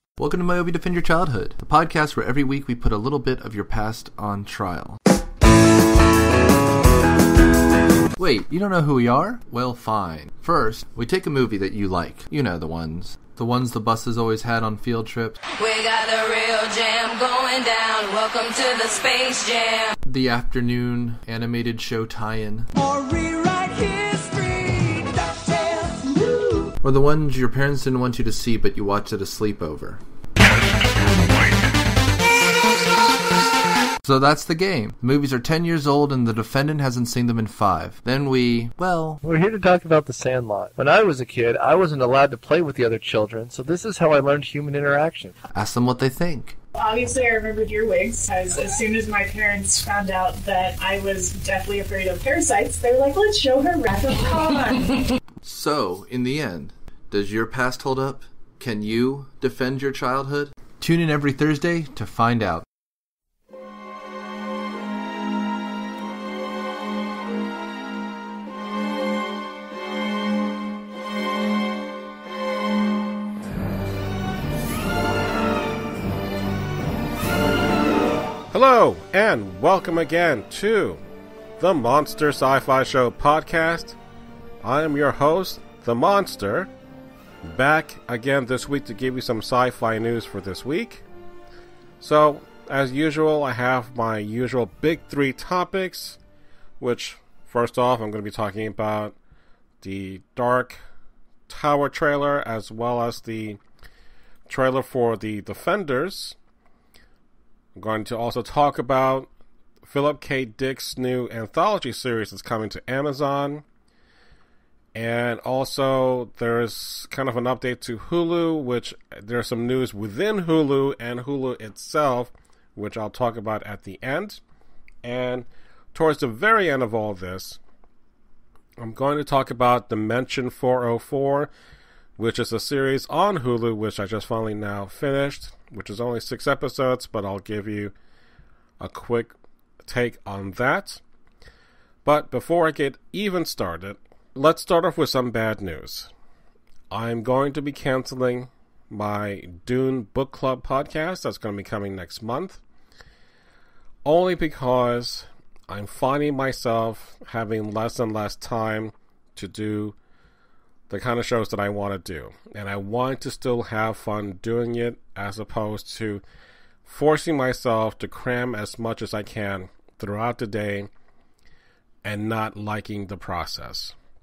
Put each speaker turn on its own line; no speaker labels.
Welcome to Myobi Defend Your Childhood, the podcast where every week we put a little bit of your past on trial. Wait, you don't know who we are? Well, fine. First, we take a movie that you like. You know the ones. The ones the buses always had on field trips.
We got a real jam going down. Welcome to the Space Jam.
The afternoon animated show tie-in.
Or rewrite
Or the ones your parents didn't want you to see but you watched at a sleepover. So that's the game. The movies are 10 years old and the defendant hasn't seen them in 5. Then we, well,
We're here to talk about The Sandlot. When I was a kid, I wasn't allowed to play with the other children, so this is how I learned human interaction.
ask them what they think.
Obviously, I remembered your wigs because as soon as my parents found out that I was deathly afraid of parasites, they were like, let's show her Wrath of Khan.
So, in the end, does your past hold up? Can you defend your childhood? Tune in every Thursday to find out.
Hello, and welcome again to the Monster Sci Fi Show podcast. I am your host, The Monster, back again this week to give you some sci fi news for this week. So, as usual, I have my usual big three topics, which, first off, I'm going to be talking about the Dark Tower trailer as well as the trailer for the Defenders. I'm going to also talk about Philip K. Dick's new anthology series that's coming to Amazon. And also, there's kind of an update to Hulu, which there's some news within Hulu and Hulu itself, which I'll talk about at the end. And towards the very end of all this, I'm going to talk about Dimension 404, which is a series on Hulu, which I just finally now finished, which is only six episodes, but I'll give you a quick take on that. But before I get even started, let's start off with some bad news. I'm going to be canceling my Dune Book Club podcast that's going to be coming next month, only because I'm finding myself having less and less time to do the kind of shows that I want to do. And I want to still have fun doing it as opposed to forcing myself to cram as much as I can throughout the day and not liking the process.